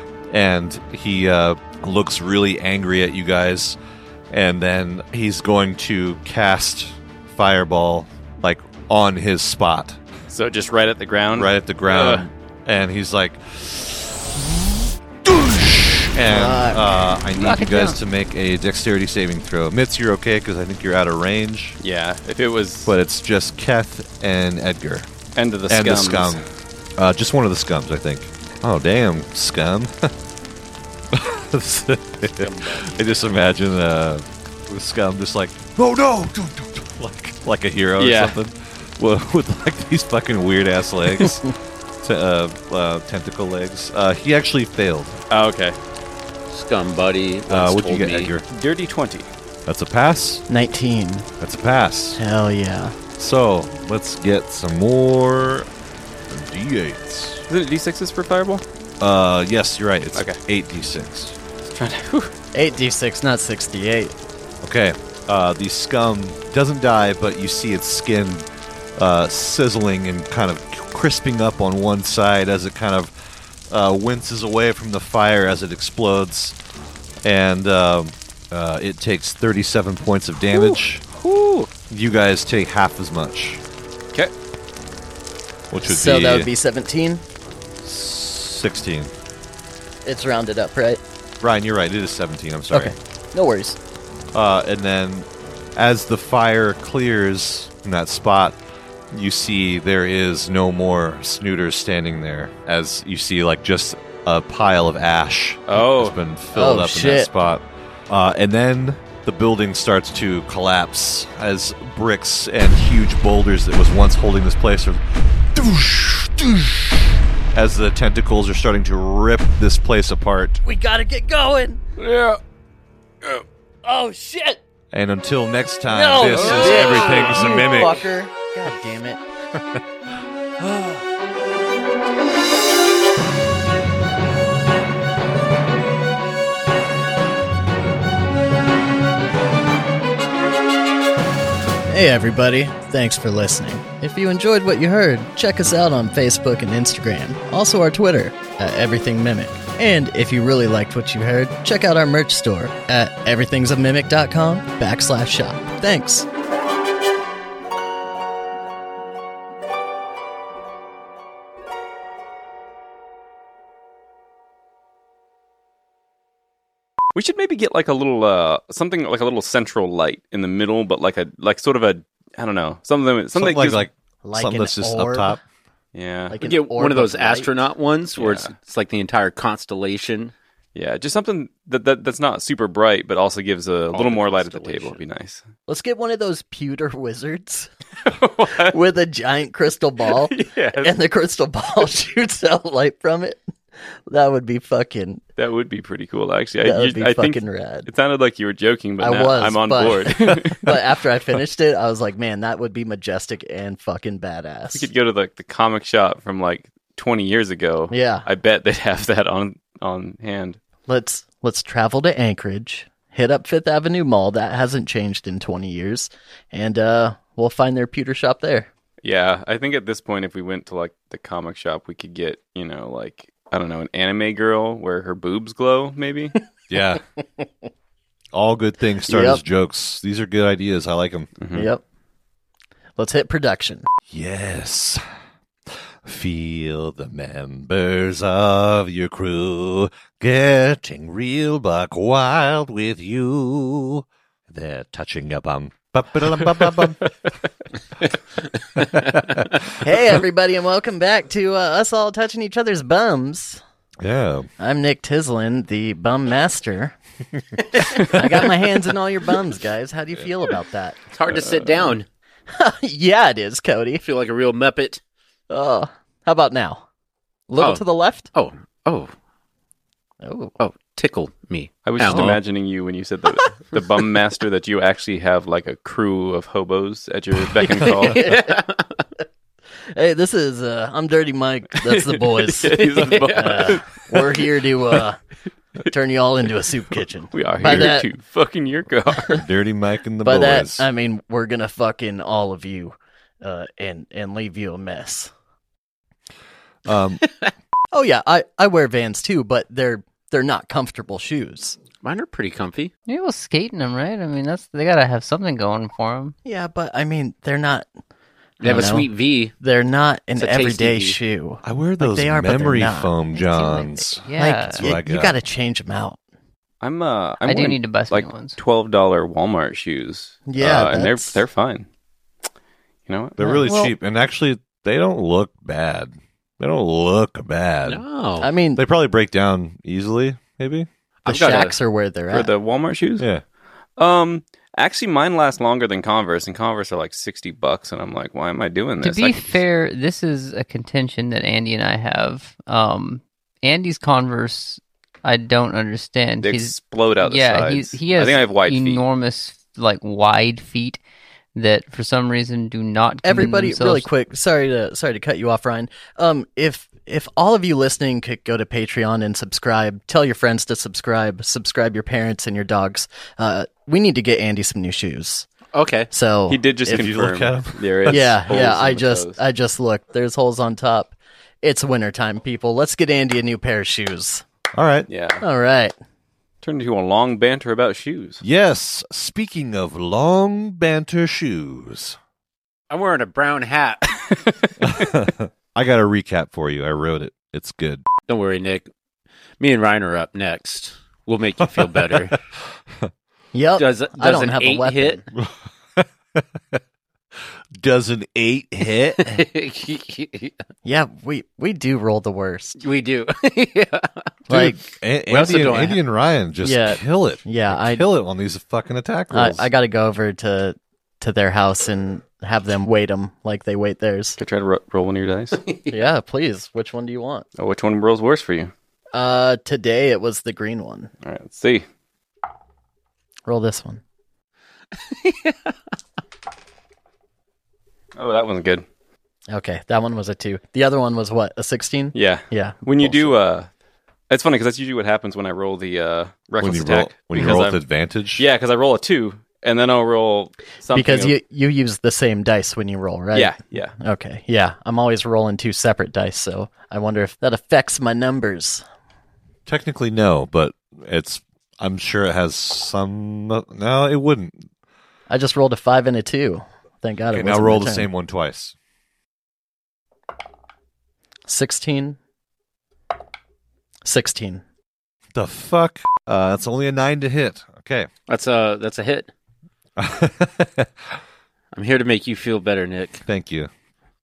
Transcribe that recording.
and he uh, looks really angry at you guys, and then he's going to cast fireball like on his spot. So just right at the ground. right at the ground, and he's like, and uh, I need Knock you it guys down. to make a dexterity saving throw. Mitz, you're okay because I think you're out of range, Yeah. If it was but it's just Keth and Edgar end of the and scums. the scum, uh, just one of the scums, I think. Oh damn, scum! I just imagine uh, the scum just like, oh no, don't, don't, don't," like like a hero Yeah. or something, with, with like these fucking weird ass legs, t- uh, uh, tentacle legs. Uh, he actually failed. Oh, okay. Scum buddy. once Uh, what'd you told get, me- Edgar? Dirty twenty. That's a pass. 19. That's a pass. Hell yeah. So let's get some more d8s. Is it d6s for fireball? Uh, yes, you're right. It's Okay. eight d6. Trying to. 8d6, not 68. Okay. Uh, the scum doesn't die, but you see its skin uh, sizzling and kind of crisping up on one side as it kind of uh, winces away from the fire as it explodes. And um uh, it takes 37 points of damage. You guys take half as much, Okay. which would So be, that would be 17. 16. It's rounded up, right? Ryan, you're right. It is 17. I'm sorry. Okay. No worries. Uh, and then, as the fire clears in that spot, you see there is no more snooters standing there. As you see, like just a pile of ash Oh. has been filled Oh, up in that shit. spot. Uh, and then The building starts to collapse as bricks and huge boulders that was once holding this place are. Doosh, doosh, as the tentacles are starting to rip this place apart. We gotta get going. Yeah. Oh shit! And until next time, No. this No. is Everything's a Mimic. Fucker. God damn it. Hey everybody, thanks for listening. If you enjoyed what you heard, check us out on Facebook and Instagram, also our Twitter at Everything Mimic. And if you really liked what you heard, check out our merch store at everythingsamimic.com backslash shop. Thanks. We should maybe get like a little uh something like a little central light in the middle, but like a like sort of a I don't know something something, Something like, gives- like Like something an that's just orb. up top. yeah Like We an get one orb of those light. astronaut ones where it's, Yeah. it's like the entire constellation. yeah just something that, that that's not super bright but also gives a Oh, little the more light at the table constellation. would be nice. Let's get one of those pewter wizards with a giant crystal ball, Yeah, and the crystal ball shoots out light from it. That would be fucking. that would be pretty cool actually. That I, would Uh, you- be I fucking think rad. it sounded like you were joking, but I now was. I'm on but, board. but after I finished it, I was like, man, that would be majestic and fucking badass. you could go to like the comic shop from like 20 years ago. yeah, I bet they'd have that on on hand. let's let's travel to Anchorage, hit up Fifth Avenue Mall that hasn't changed in twenty years, and uh, we'll find their pewter shop there. Yeah, I think at this point, if we went to like the comic shop, we could get you know like I don't know an anime girl where her boobs glow. Maybe Yeah. All good things start Yep. as jokes. These are good ideas. I like them. Mm-hmm. Yep. Let's hit production. Yes. Feel the members of your crew getting real buck wild with you. They're touching your bum. Ba-ba-da-dum-ba-ba-bum. hey everybody and welcome back to uh, us all touching each other's bums yeah. i'm nick tislin the bum master i got my hands in all your bums guys how do you feel about that It's hard to sit down. yeah it is cody Uh, I feel like a real muppet. oh how about now little Oh. to the left Oh, oh, oh oh! Tickle me. Oh, I was just Ow. imagining you when you said the the bum master that you actually have like a crew of hobos at your beck and call. hey this is uh i'm dirty mike that's the boys He's a bum. uh, we're here to uh turn you all into a soup kitchen We are By here that- to fucking your car. Dirty Mike and the by boys. that i mean we're gonna fucking all of you uh and and leave you a mess um, Oh yeah, I, I wear Vans too, but they're they're not comfortable shoes. Mine are pretty comfy. Maybe we'll skate in them, right? I mean, that's they gotta have something going for them. Yeah, but I mean they're not They have I a don't know. sweet V. they're not an It's a tasty everyday V. shoe. I wear those they are, but they're memory not. foam Johns. Yeah, like what I you, you got. got to change them out. I'm uh I I'm do wearing, need to buy some like new ones. twelve dollar Walmart shoes. Yeah, uh, and they're that's- they're fine. You know what? They're really Well- cheap. And actually, they don't look bad. They don't look bad. No, I mean, They probably break down easily, maybe. the I've got a- shacks are where they're For at. the Walmart shoes? Yeah. Um, actually, mine last longer than Converse, and Converse are like sixty bucks, and I'm like, why am I doing To this? I be could just- fair, this is a contention that Andy and I have. Um, Andy's Converse, I don't understand. they He's explode out the yeah, sides. he's he has I think I have wide feet. enormous like wide feet that for some reason do not. contain Everybody, themselves really quick. Sorry to sorry to cut you off, Ryan. Um, if if all of you listening could go to Patreon and subscribe, tell your friends to subscribe, subscribe your parents and your dogs. Uh, we need to get Andy some new shoes. okay. So He did just if- confirm. look at There is yeah, holes yeah. in I the just toes. I just looked. There's holes on top. It's wintertime, people. Let's get Andy a new pair of shoes. All right. yeah All right. turned into a long banter about shoes. Yes, speaking of long banter shoes, I'm wearing a brown hat. I got a recap for you. I wrote it. It's good. Don't worry, Nick. Me and Ryan are up next. We'll make you feel better. Yep. Does, does I don't an have a eight weapon. hit? Does an eight hit? Yeah, we we do roll the worst. we do. yeah. Like A- We also Andy, and, don't Andy and Ryan just Yeah. kill it. yeah, I kill it on these fucking attack I, rolls. I got to go over to to their house and have them wait them like they wait theirs. Can I try to ro- roll one of your dice? yeah, please. Which one do you want? oh, which one rolls worse for you? Uh, today it was the green one. All right, let's see. Roll this one. Oh, that one's good. Okay, that one was a two. The other one was what? A sixteen? Yeah. Yeah. When you do, uh, it's funny because that's usually what happens when I roll the uh, reckless when you attack. roll, when you because roll I'm- with advantage. yeah, because I roll a two and then I'll roll something. Because of- you you use the same dice when you roll, right? yeah, yeah. Okay. Yeah, I'm always rolling two separate dice, so I wonder if that affects my numbers. Technically, no, but it's. I'm sure it has some. No, it wouldn't. I just rolled a five and a two. Thank God. Okay, it now wasn't roll my the turn. same one twice. Sixteen. Sixteen. The fuck? Uh, that's only a nine to hit. Okay. That's a that's a hit. I'm here to make you feel better, Nick. Thank you.